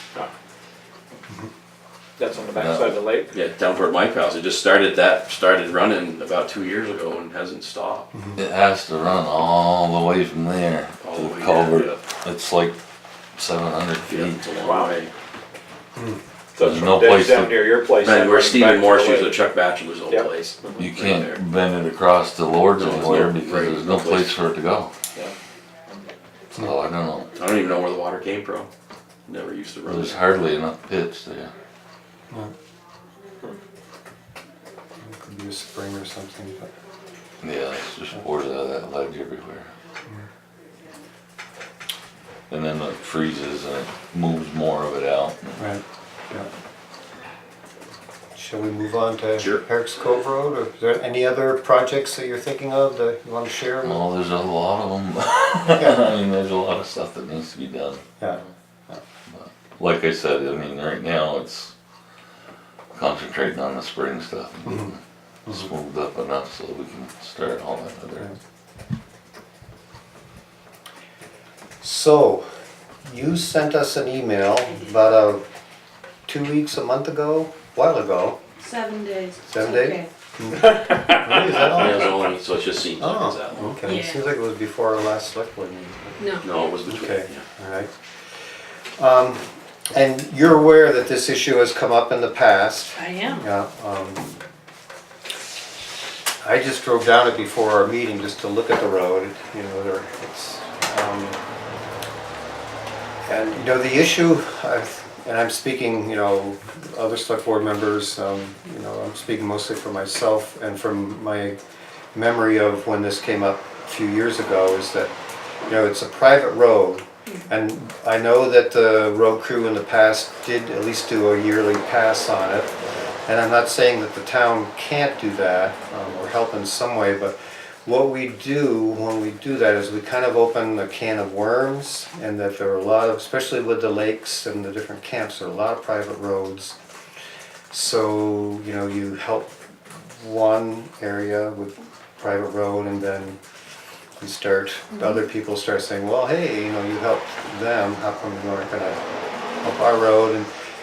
That's on the backside of the lake. Yeah, down toward Mike House, it just started, that started running about two years ago and hasn't stopped. It has to run all the way from there All to the the way down, culvert. yeah. It's like seven hundred Yeah, feet. it's a long Wow. way. So There's it's no from Denny's place to- down near your place. Man, and where running back Stephen to Morse the used to lake. Chuck Bachelor's old Yeah. place. You Right there. can't bend it across the Lord's No, there's no- anywhere because right, there's no place for it to go. Yeah. So I don't know, I don't even know where the water came from. Never used to run there's it. hardly enough pits there. It Could be a spring or something, but Yeah, it's just poured out of that ledge everywhere. And then it freezes and it moves more of it out. right, yeah. Shall we move on to Sure. Eric's Cove Road, or is there any other projects that you're thinking of that you want to share? Well, there's a lot of them. Yeah. I mean, there's a lot of stuff that needs to be done. Yeah, Like I said, I mean, right now it's concentrating on the spring stuff. and getting Smoothed up enough so we can start all that other. so, you sent us an email about, uh, two weeks, a month ago, while ago. Seven days. It's Seven days? okay. Really, is that all? Yeah, it was only- So it just seems like it's that Oh, long. okay, Yeah. seems like it was before our last select board meeting. No. No, it was between, Okay, yeah. all right. Um, and you're aware that this issue has come up in the past, I am. yeah, um. I just drove down it before our meeting just to look at the road, you know, there, it's, um. And, you know, the issue, I've, and I'm speaking, you know, other select board members, um, you know, I'm speaking mostly for myself and from my memory of when this came up a few years ago is that, you know, it's a private road. And I know that the road crew in the past did at least do a yearly pass on it. And I'm not saying that the town can't do that um, or help in some way, but what we do when we do that is we kind of open a can of worms and that there are a lot of, especially with the lakes and the different camps, there are a lot of private roads. So, you know, you help one area with private road and then you start, other people start saying, well, hey, you know, you helped them, how come you aren't gonna help our road? And